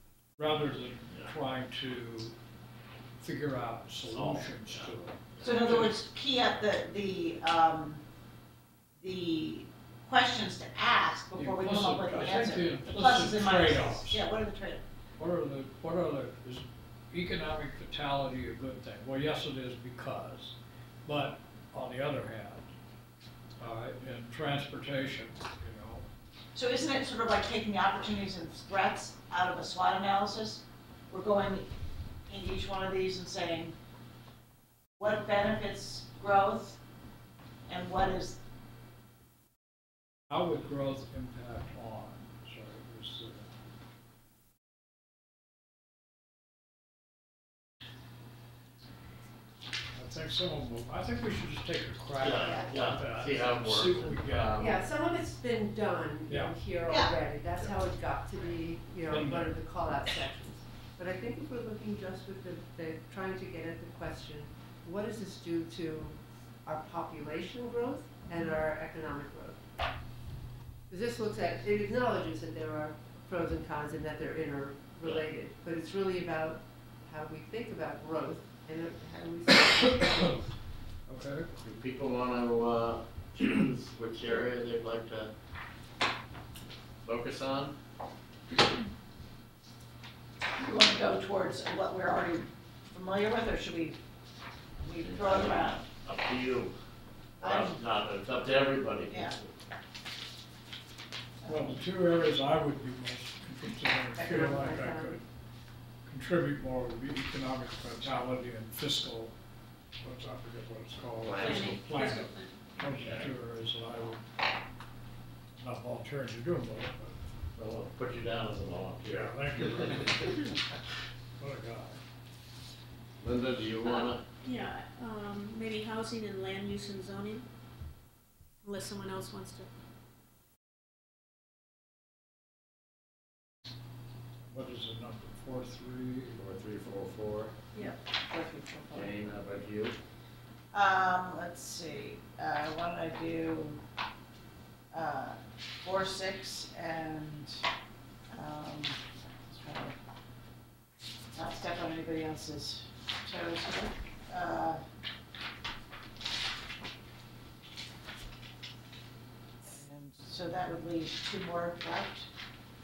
rather than trying to figure out solutions to it. So in other words, key up the, the, um, the questions to ask before we come up with Implicit- the I think answer. the The pluses implicit and minuses, trade-offs. yeah, what are the trade-offs? What are the, what are the, is economic vitality a good thing? Well, yes, it is because, but on the other hand, uh, in transportation, you know, So isn't it sort of like taking the opportunities and threats out of a SWOT analysis? We're going into each one of these and saying, what benefits growth and what is, How would growth impact on, sorry, was the. I think someone will, I think we should just take a crack Yeah, at yeah, that. see how it and works. See what we get. Um, Yeah, some of it's been done you know, Yeah. here Yeah. already, that's how it got to be, you know, Been one done. of the call-out sections. But I think if we're looking just with the, the, trying to get at the question, what does this do to our population growth and our economic growth? 'Cause This looks at, it acknowledges that there are pros and cons and that they're interrelated, but it's really about how we think about growth and how we. Okay, If people want to uh, choose which area they'd like to focus on, we want to go towards what we're already familiar with, or should we, we throw it around? up to you. I'm- It's not, it's up to everybody. Yeah. well, the two areas I would be most interested in, I feel like I could contribute more would be economic vitality and fiscal, what's, I forget what it's called, Planning. fiscal planning. Those are two areas that I would, not volunteering to do them, but Well, I'll put you down as a volunteer. Yeah, thank What a guy. Linda, do you want Yeah, um, maybe housing and land use and zoning, unless someone else wants to. What is the number, four, three? to? Four, three, four, four. Jane, how about you? Um, let's see, uh, why don't I do, uh, four, six, and, um, let's try to not step on anybody else's toes here. Uh, And so that would leave two more left.